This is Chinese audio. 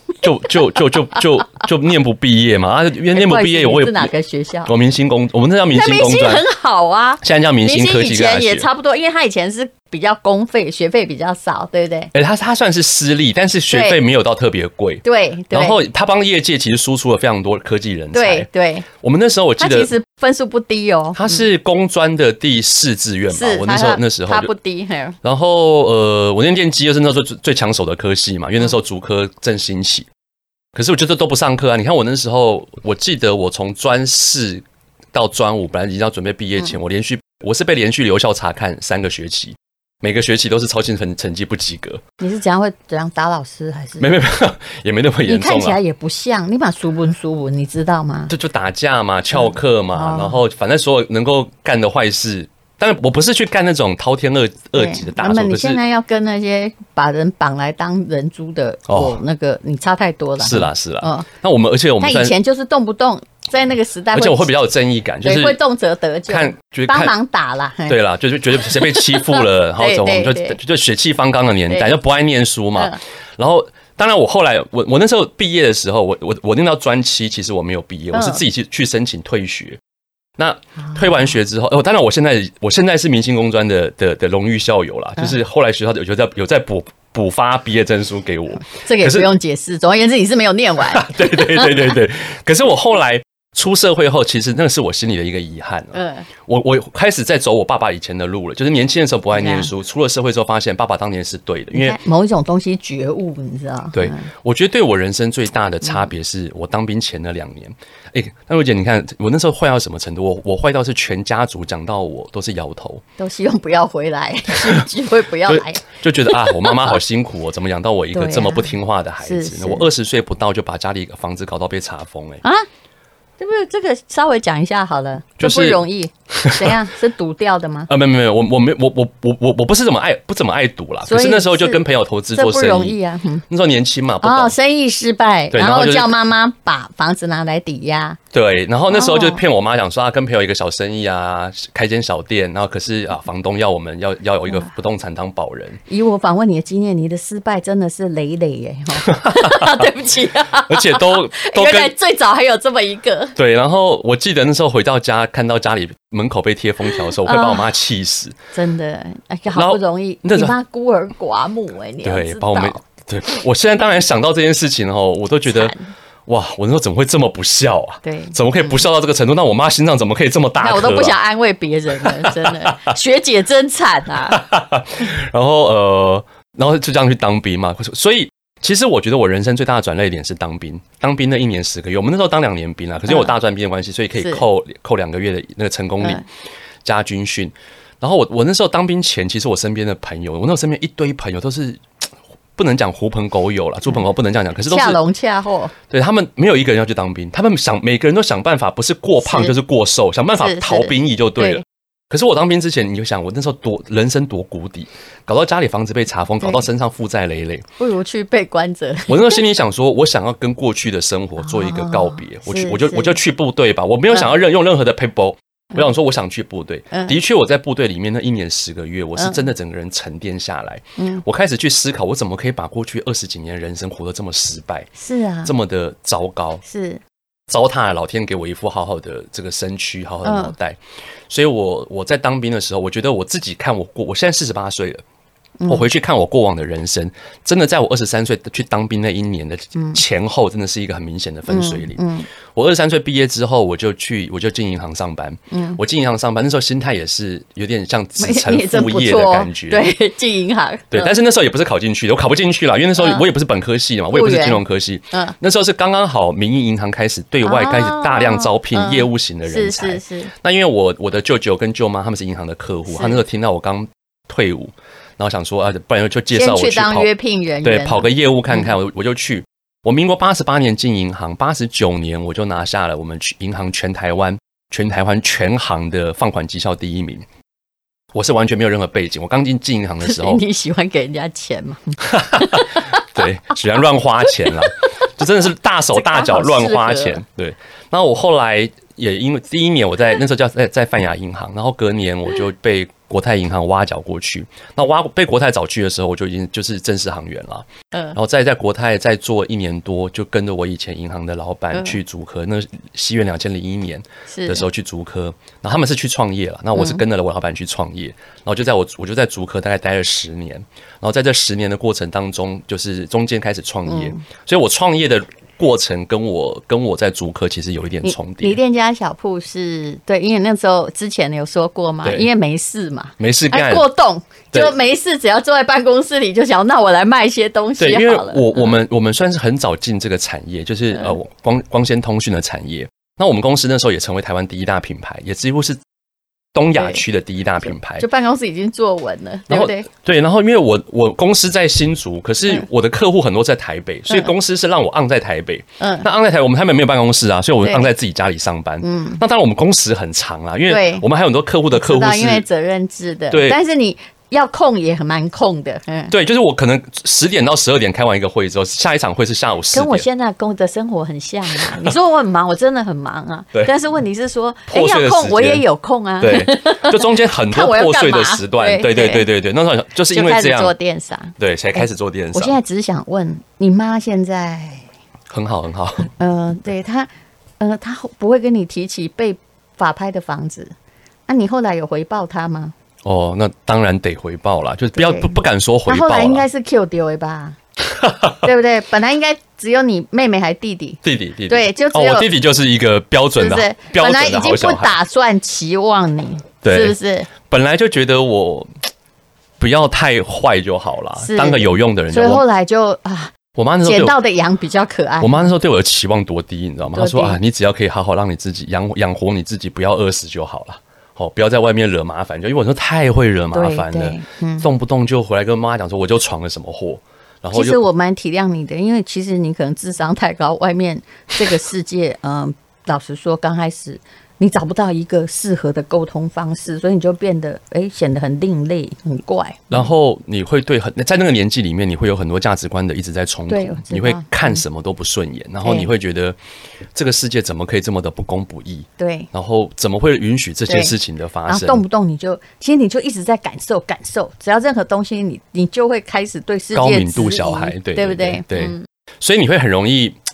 就就就就就就念不毕业嘛，啊，因为念不毕业哎不好我意思也你是哪个学校？我明星工，我们那叫明那星明工星专很，好啊，现在叫明明星科星以技跟大前也学。差不多，因为他以前是比较公费，学费比较少，对不对？哎、他他算是私立，但是学对费没有到特别贵。对，对然后他帮业界其实输出了非常多科技人对才。对，我们那时候我记他得其实分数不低哦，他是工专的第四志愿吧是，我那时候他那时候他就不低，嘿然后呃，我念电机又是那时候最最抢手的科系嘛，因为那时候竹科正兴起。可是我觉得都不上课啊！你看我那时候，我记得我从专四到专五，本来已经要准备毕业嗯前，我连续我是被连续留校查看三个学期，每个学期都是超新成成绩不及格，你是怎样会怎样打老师还是？没没没，也没那么你严看重啊起来了。也不像，你把书文书文，你知道吗？就就打架嘛，翘课嘛，嗯哦然后反正所有能够干的坏事，当然我不是去干那种滔天恶恶对极的大那么仇，可你是现在要跟那些把人绑来当人猪的，哦哦，那个你差太多了。是，啦是啦。嗯，那我们而且我他们算以前就是动不动在那个时代，而且我会比较有正义感，就对是会动辄得咎，看就是帮看。忙打啦。嘿对啦，就是觉得谁被欺 负了，然后哎对怎么我们就对就对就血气方刚的年代，对就不爱念书嘛嗯。然后，当然我后来，我我那时候毕业的时候，我我我念到专七，其实我没有毕业，我是嗯啊自己去去申请退学。那退完学之后，哦，当然我现在我现在是明星工专的的的荣誉校友啦，嗯就是后来学校有有在有在补补发毕业证书给我。 这个也可是不用解释。总而言之，你是没有念完。 对对对对对。可是我后来出社会后，其实那是我心里的一个遗憾啊。嗯，我我开始在走我爸爸以前的路了，就是年轻的时候不爱念书，出了社会之后发现爸爸当年是对的，因啊你为看某一种东西觉悟，你知道？对嗯我觉得对我人生最大的差别是我当兵前那两年。哎、那瑞姐，你看我那时候坏到什么程度？我我坏到是全家族讲到我都是摇头，都希望不要回 来，聚会不要就来。就觉得啊，我妈妈好辛苦哦，怎么养到我一个对啊这么不听话的孩是子？是呢？我二十岁不到就把家里房子搞到被查封、哎、啊，对不对？这个稍微讲一下好了，这就是不容 易。怎样？是赌掉的吗？啊，没有没有，我我没我我我我我不是怎么爱不怎么爱赌啦，可所以是那时候就是跟朋友投资这做不生容意，易啊！嗯那时候年轻嘛，不懂。哦，生意失败，对然后后就是叫妈妈把房子拿来抵押，对，然后那时候就哦骗我妈讲说啊，跟朋友一个小生意啊，开间小店，然后可是啊，房东要我们要要有一个不动产当保人， 以我访问你的经验，你的失败真的是累累耶！ 哈 对不起、啊，而且都都原来 跟最早还有这么一个，对，然后我记得那时候回到家看到家里门口被贴封条的时候，我会把我啊妈 气死，真的，哎呀，然好后不容易，那你时候妈孤儿寡母哎，你要对知，道把我们对我现在当然想到这件事情哦，我都觉得惨哇，我那时候怎么会这么不孝啊？对怎么可以不孝到这个程度？那我妈心脏怎么可以这么大颗、啊？那我都不想安慰别人 了，真的，学姐真惨啊！然后呃，然后就这样去当兵嘛。所以其实我觉得我人生最大的转捩点是当兵。当兵那一年十个月，我们那时候当两年兵啊，可是因为我嗯大专兵的关系，所以可以是扣扣两个月的那个成功领嗯加军训。然后我我那时候当兵前，其实我身边的朋友，我那时候身边一堆朋友都是。不能讲狐朋狗友了，猪朋狗不 能这样讲，可是都是恰龙恰货，对他们没有一个人要去当兵，他们想每个人都想办法，不是过胖是就是过瘦，想办法是是逃兵役就对了。对可是我当兵之前，你就想我那时候多人生多谷底，搞到家里房子被查封，对搞到身上负债累累。不如去被关着。我那时候心里想说，我想要跟过去的生活做一个告 别，我去是我就是我就去部队吧，我没有想要任用任何的 paper。我想说，我想去部队。嗯的确，我在部队里面那一年十个月，我是嗯真的整个人沉淀下来。嗯我开始去思考，我怎么可以把过去二十几年的人生活得这么失败，是啊，这么的糟糕。是糟蹋了老天给我一副好好的这个身躯，好好的脑袋。嗯所以我我在当兵的时候，我觉得我自己看我过，我现在四十八岁了。嗯我回去看我过往的人生，真的在我二十三岁去当兵那一年的前后，真的是一个很明显的分水岭。嗯我二十三岁毕业之后，我就去，我就进银行上班。嗯我进银行上班那时候心态也是有点像子承你也真父不业错的哦，感觉。对，进银行，对，但是那时候也不是考进去的，我考不进去了，因为那时候嗯我也不是本科系嘛，我也不是金融科系。嗯那时候是刚刚好，民营银行开始对外哦开始大量招聘嗯业务型的人是才。是是，那因为我我的舅舅跟舅妈他们是银行的客户是，他那时候听到我刚退伍，然后想说啊，不然就介绍先我去去当跑约聘人员，，对跑个业务看看，我我就去。我民国八十八年进银行，八十九年我就拿下了我们银行全台湾全台湾全行的放款绩效第一名。我是完全没有任何背景，我刚进进银行的时候哎你喜欢给人家钱吗？ 对，喜欢乱花钱啦，就真的是大手大脚乱花这刚好适钱。对，然后我后来也因为第一年我在那时候叫在在泛亚银行，然后隔年我就被国泰银行挖角过去。那挖被国泰找去的时候，我就已经就是正式行员了。嗯然后再在国泰再做一年多，就跟着我以前银行的老板嗯去竹科。那西元两千零一年，是嗯的时候去竹科，然后他们是去创业了，那我是跟着我老板去创业，然后就在我我就在竹科大概待了十年，然后在这十年的过程当中，就是中间开始创业，嗯所以我创业的过程跟我跟我在竹科其实有一点你重你叠，店家小铺是对，因为那时候之前有说过嘛，对因为没事嘛，没事哎干。过动对就没事，只要坐在办公室里就想，那我来卖一些东对，西因为好了。嗯我我们我们算是很早进这个产业，就是呃光光纤通讯的产业。那我们公司那时候也成为台湾第一大品牌，也几乎是东亚对区的第一大品牌就。办公室已经坐稳了，对然后不对？然后因为我我公司在新竹，可是嗯我的客户很多在台北，所以嗯公司是让我 on 在台北。嗯那 on 在台，我们他们没有办公室啊，所以我们对 on 在自己家里上班。嗯，那当然我们工时很长啦，因为对我们还有很多客户的客知户道，因为是。责任制的，对但是你要控也很蛮控的，嗯。对，就是我可能十点到十二点开完一个会之后，下一场会是下午四跟我点。现在工的生活很像 啊！你说我很忙，我真的很忙啊。对但是问题是 说，哎，破碎要的时空间我也有空啊。 对，就中间很多看我要破碎干的嘛时段。对对对对对对对，那时候就是因就为开这始做样，电商。对，才开始做电我现在商。只是想问，你妈现在，很好很好，呃，对她，呃，她不会跟你提起被法拍的房子？那、你后来有回报她吗？哦，那当然得回报啦，就是不要对不不敢说回她报啊后来应该了。是 Q 丢的 吧？对不对？本来应该只有你妹妹还弟弟，弟弟弟弟，对就只哦，有我弟弟就是一个标是准不的啊是？标本来准已的经好不小孩。打算期望你，对是不是？本来就觉得我不要太坏就好啦，是当个有用的人就所以好。后我来就啊，我妈那时候对捡我，到的羊比较可爱我。妈那时候对我的期望多低，你知道吗？多她低说啊，你只要可以好好让你自己养养活你自己，不要饿死就好了。哦，不要在外面惹麻烦，就因为我说太会惹麻对烦了对，，嗯。动不动就回来跟妈讲说我就闯了什么祸，然后其实就我蛮体谅你的，因为其实你可能智商太高，外面这个世界， 嗯，老实说，刚开始你找不到一个适合的沟通方式，所以你就变得哎显得很另类、很怪。然后你会对很在那个年纪里面，你会有很多价值观的一直在冲突对我知道，嗯你会看什么都不顺眼，然后对你会觉得这个世界怎么可以这么的不公不义，对，然后怎么会允许这些对事情的发然后生？动不动你就，其实你就一直在感受感受，只要任何东西你你就会开始对世界高敏度质疑小孩，对对不对对？？嗯对，所以你会很容易，